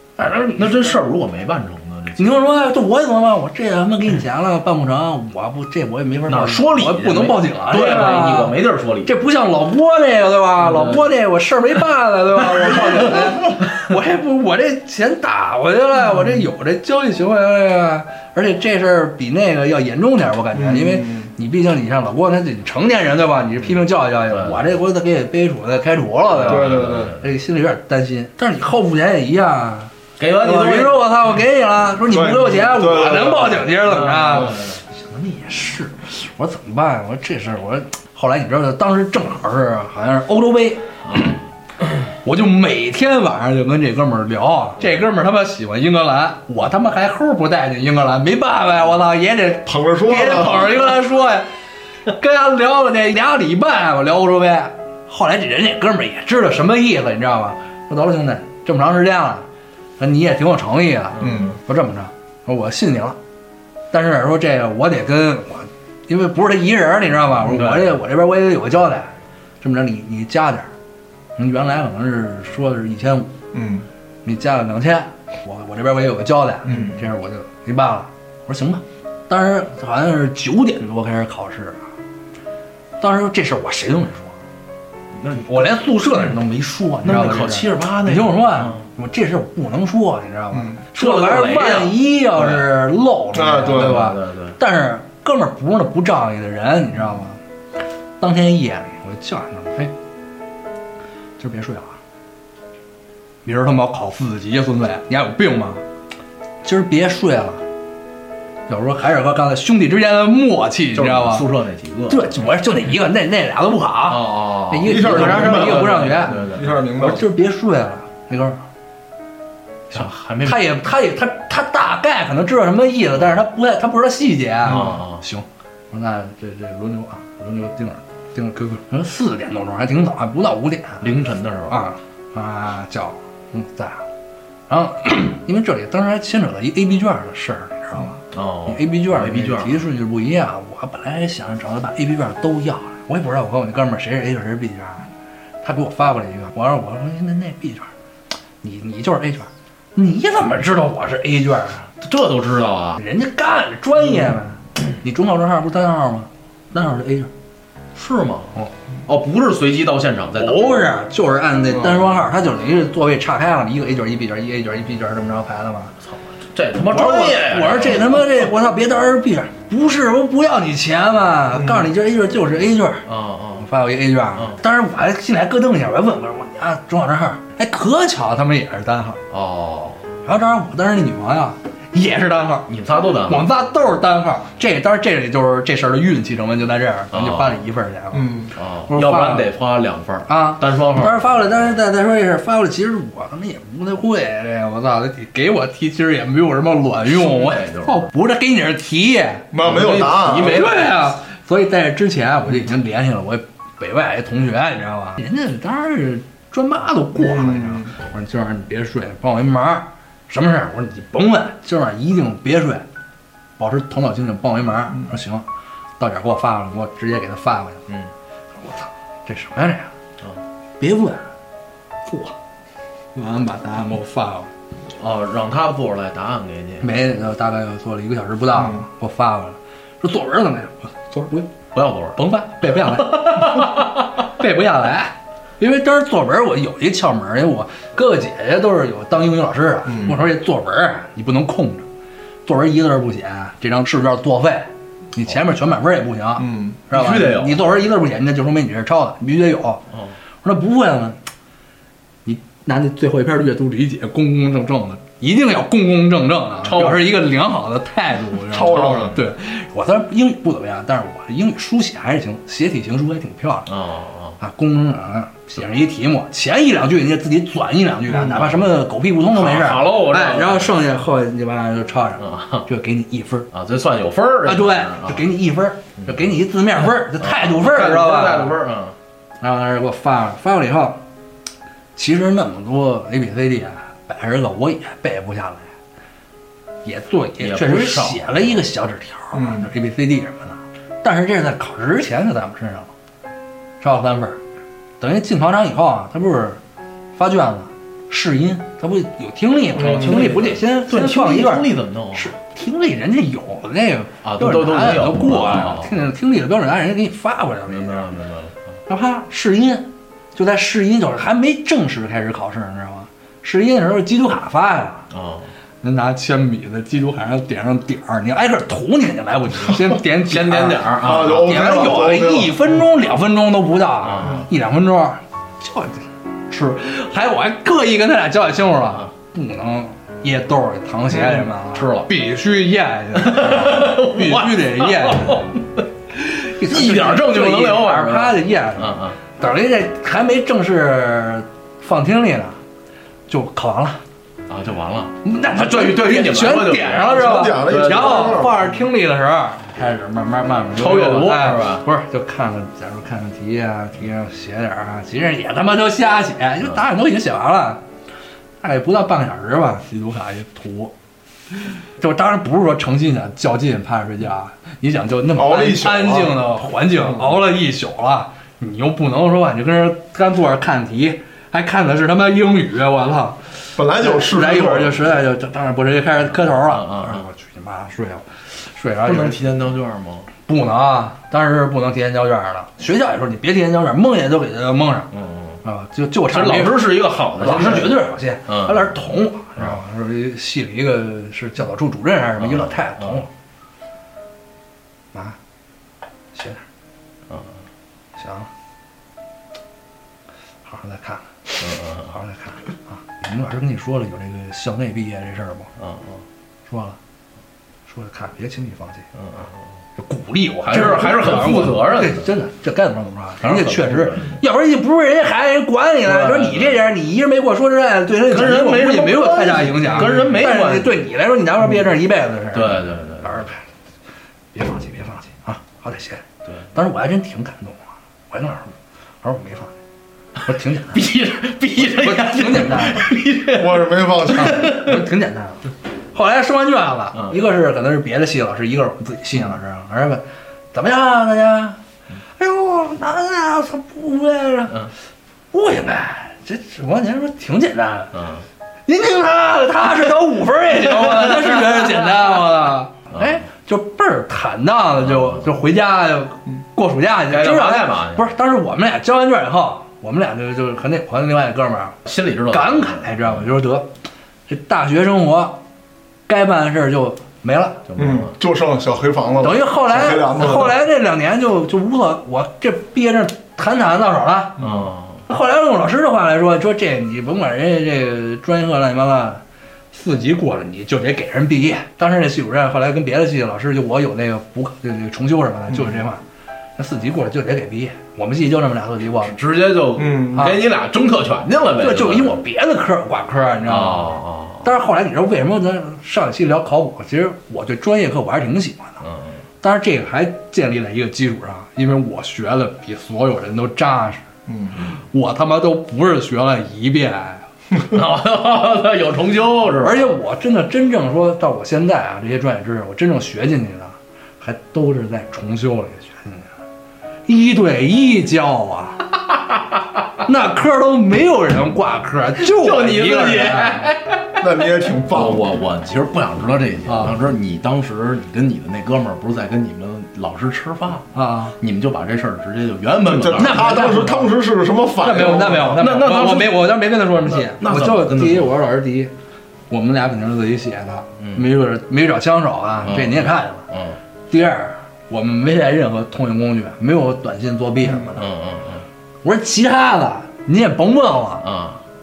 反正那这事儿如果没办成呢？这你跟我说，这我也怎么办？我这他妈给你钱了，办不成，我不这我也没法哪办儿说理去？我不能报警啊！对，这个你我没地儿说理。这不像老郭那个对吧？老郭那个我事儿没办了对吧？我报警去，我这不我这钱打过去了，我这有这交易行为了呀。而且这事儿比那个要严重点儿，我感觉，嗯因为你毕竟你像老郭他你成年人对吧？你是批评教育教育对，我这我得给背处的开除了对对吧？对对，这心里有点担心，但是你后付钱也一样啊。给完你人东说我操，我给你了，说你不给我钱，对对对我能报警去是怎么着？西，想那也是，我说怎么办？我说这事儿，我说后来你知道，当时正好是好像是欧洲杯，我就每天晚上就跟这哥们儿聊啊，这哥们儿他妈喜欢英格兰，我他妈还齁不待见英格兰，没办法呀，我操也得捧着说也得捧呢，着英格兰说呀，跟他聊了那俩礼拜，啊我聊欧洲杯，后来这人这哥们儿也知道什么意思，你知道吗？说得了兄弟，这么长时间了，说你也挺有诚意啊，嗯，说这么着，说我信你了，但是说这个我得跟我，因为不是他一人儿，你知道吧？我嗯对我这我这边我也有个交代，这么着你你加点儿，你原来可能是说的是一千五，嗯，你加了两千，我我这边我也有个交代，嗯这样我就没办法了。我说行吧，当时好像是九点多开始考试啊，当时这事儿我谁都没说，那你我连宿舍的人都没说，你知道那吗？考七十八那个，你听我说嗯啊，我这事儿我不能说，你知道吗嗯？这玩意儿万一要是漏啊了，对对吧？对对，但是哥们儿不是那不仗义的人，你知道吗？当天夜里我就叫上他们，哎，今儿别睡了啊，明儿他妈考四级，孙子，你还有病吗？今儿别睡了。要说还是和刚才兄弟之间的默契，你就是知道吗宿？舍那几个，对，我就那一个，那那俩都不考，哦那一个一下就不上明白上，了一个不上学。对一对下嗯明白我说了，今儿别睡了，那哥们儿。对，还没他也他也他他大概可能知道什么意思，但是他不太他不知道细节啊啊行，我说那这这轮流啊，轮流盯着盯着 QQ，可能四点多钟还挺早，啊还不到五点凌晨的时候，啊啊叫，嗯在啊，然后 因为这里当时还牵扯到一 A B 卷的事儿，你知道吗？哦 A B 卷儿 A B 卷儿题顺序不一样。我本来想找他把 A B 卷儿都要来，我也不知道我跟我那哥们儿谁是 A 卷儿谁是 B 卷儿，他给我发过来一个，我说我说那那 B 卷儿，你你就是 A 卷儿，你怎么知道我是 A 卷儿啊？这都知道啊，人家干专业呗，你中考证号不是单号吗？单号是 A 卷儿，是吗？哦哦，不是随机到现场再打，不是，就是按那单双号，它就等于是座位岔开了，你一个 A 角一 B 角一 A 角一 B 角这么着排的嘛。这他妈我说专业呀！啊我说这他妈这我操，别到时候 B 角不是，我不要你钱嘛，告诉你这 A 卷就是 A 卷。啊啊我，发我一 A 卷嗯，当时我还进来咯噔一下，我还问我说我啊中号单号，哎可巧他们也是单号，哦，然后正好我当时那女朋友也是单号，你们仨都打我，们仨都是单号，这当然这里就是这事儿的运气成分就在这儿，咱们哦就发了一份儿钱了。嗯，啊我，说要不发然得发两份儿啊单双当号时发过来，当时再再说一声，发过来，其实我他妈也无那会，这个我操，给我提其实也没有什么卵用，我是就是操，不是给你是提，没没有答案，你没对啊，所以在这之前啊我就已经联系了我北外一同学，你知道吧？人家当时专八都过了，你知道吗？我说今晚你别睡，帮我一忙，什么事儿？我说你甭问，今晚一定别睡，保持头脑清醒，帮我一忙。我说行，到点儿给我发过来，给我直接给他发过去。嗯，我操，这什么呀这个？别问，做。嗯完了把答案给我发过来，哦，让他做出来答案给你，没就大概又做了一个小时不到，给我发过来了，说作文怎么样？我说作文不用。不要多少，甭翻，背不下来，背不下来。因为当时作文我有一窍门儿，因为我哥哥姐姐都是有当英语老师的，嗯跟我说这作文啊你不能空着，作文一个字儿不写，这张试卷作废，你前面全满分也不行，嗯，知道吧？必须得有你作文一个字儿不写，那就说明你是抄的，你必须得有。哦，我说那不会了吗？你拿那最后一篇阅读理解，公公正正的，一定要公公正正的，抄表示一个良好的态度。然抄后上了嗯对我虽然英语不怎么样，但是我英语书写还是行，写体型书还挺漂亮的。哦啊，公公正正写上一题目，前一两句你就自己转一两句啊，哪怕什么狗屁不通都没事。好好嗯喽我知道哎，然后剩下后你把就抄上哦，，啊这给你一分儿啊，这算有分儿啊啊，嗯对，就给你一分儿，就给你一字面分儿，就态度分儿，知道吧？态度分儿啊，然后当时给我发了，发过来以后，其实那么多 A B C D 啊，百十个我也背不下来，也做也不确实少写了一个小纸条儿啊嗯，就 A B C D 什么的。但是这是在考试之前就在我们身上了，抄了三份儿，等于进考场以后啊，他不是发卷子试音，他不有听力吗？嗯听力不得先先放一段听力怎么弄啊？是听力人家有那个啊都标准都答案都有都过啊了，听听力的标准答案人家给你发过来了，明白了，明白了，然后他试音，就在试音，就是还没正式开始考试，你知道吗？试音的时候，基础卡发呀，啊，您拿铅笔在基础卡上点上点儿，你挨个涂，你肯定来不及，先点先点点儿啊啊，就 OK 点了了有，OK 了一分钟、两分钟都不到，啊一两分钟就吃，还我还刻意跟他俩交代清楚了，啊不能掖兜里、淌鞋里面啊、吃了必须咽下去， 必须得咽下去，一点证据不能留一点啪就咽下去啊啊，等于这还没正式放听力呢，就考完了。啊，就完了，那他对于对于你们全来说就点上了是吧？全点了一然圈儿后放着听力的时候，开始慢慢慢慢超越多哎是吧不是，就看看，假如看看题啊，题上写点儿啊，其实也他妈都瞎写，就答案都已经写完了，大概不到半个小时吧，习读卡一涂。就当然不是说诚心想较劲，趴着睡觉啊。你想就那么熬了安一宿啊安静的环境，熬了一宿了，你又不能说你就跟人干坐着看题，还看的是他妈英语，我操！本来就有试来试一会儿就实在就，当然不是就开始磕头了。啊嗯嗯嗯我去你妈，睡吧，睡着不有能提前交卷吗？不能啊，当然是不能提前交卷了。学校也说你别提前交卷，蒙也都给他蒙上嗯，啊，就就这差老没师是一个好的老师绝对是好心，嗯他老师捅我，知道吗？说一系里一个是教导处主任还是什么，嗯一个老太太捅我，嗯妈，学点儿嗯，行，好好再看看。嗯好好再看看啊！你们老师跟你说了有这个校内毕业这事儿吗？嗯嗯说了，说了，看别轻易放弃，嗯嗯，就鼓励我，还是还是很负责任的对，真的，这该怎么着怎么着，人家确还是很负责实任，要不然也不是人家孩子人管你了。对说你这样，你一人没过，说实在的，对人跟人没什么也没有太大影响，跟人没但是关系对你来说，你拿不着毕业证一辈子是。对对对老师，别放弃，别放弃啊！好歹写。对，当时我还真挺感动啊，我还跟老师说，老师我没放弃，我说挺简单 的，逼着逼着我说挺简单的。我是没放弃。啊挺简单的。后来收完卷嗯子，一个是可能是别的系老师，一个是我们自己系老师，老师问怎么样啊大家？哎呦难啊，我操不会嗯啊，不明白。这指光年说挺简单的，嗯，嗯您听他的，他是考五分儿也行啊，他是觉得简单我操。哎，就嘣倍儿坦荡的就就回家就过暑假去，该干嘛干嘛去不是，当时我们俩交完卷以后，我们俩就就和那和另外那哥们儿心里知道感慨，知道吗？就说得这大学生活该办的事儿就没了。就没嗯了，，就剩小黑房子了，等于后小黑哦来梁子了后来这两年就就无所我这毕业证坦坦到手了。嗯，后来用老师的话来说，说这你甭管人家这个专业课乱七八糟，四级过了你就得给人毕业。当时那系主任后来跟别的系老师就我有那个补就就重修什么的，就是这话，那四级过了就得给毕业。我们系就这么俩四级过了，直接就嗯给你俩争特权去了呗，对，就因为我别的科儿挂科儿，你知啊道啊，吗？但是后来你知道为什么咱上一期聊考古，其实我对专业课我还是挺喜欢的。嗯当然，这个还建立在一个基础上，因为我学的比所有人都扎实，嗯，我他妈都不是学了一遍， 嗯，有重修是吧？而且我真的真正说到我现在啊，这些专业知识我真正学进去的，还都是在重修里学进去的，一对一教啊， 那科都没有人挂科，就我就你一个自己人，那你也挺我棒，我我其实不想知道这些，啊我想知道你当时你跟你的那哥们儿不是在跟你们老师吃饭吗，啊。你们就把这事儿直接就原本这本那他当时当时是个什么反那应？没有，那没有，那没有那我当时我没我当时没跟他说什么戏，那那我怎么就跟他第一说我是老师第一，我们俩肯定是自己写的，嗯没准没找枪手啊，嗯这你也看见了。嗯第二，我们没带任何通用工具，没有短信作弊什么的。嗯嗯我说其他的你也甭问我嗯，嗯，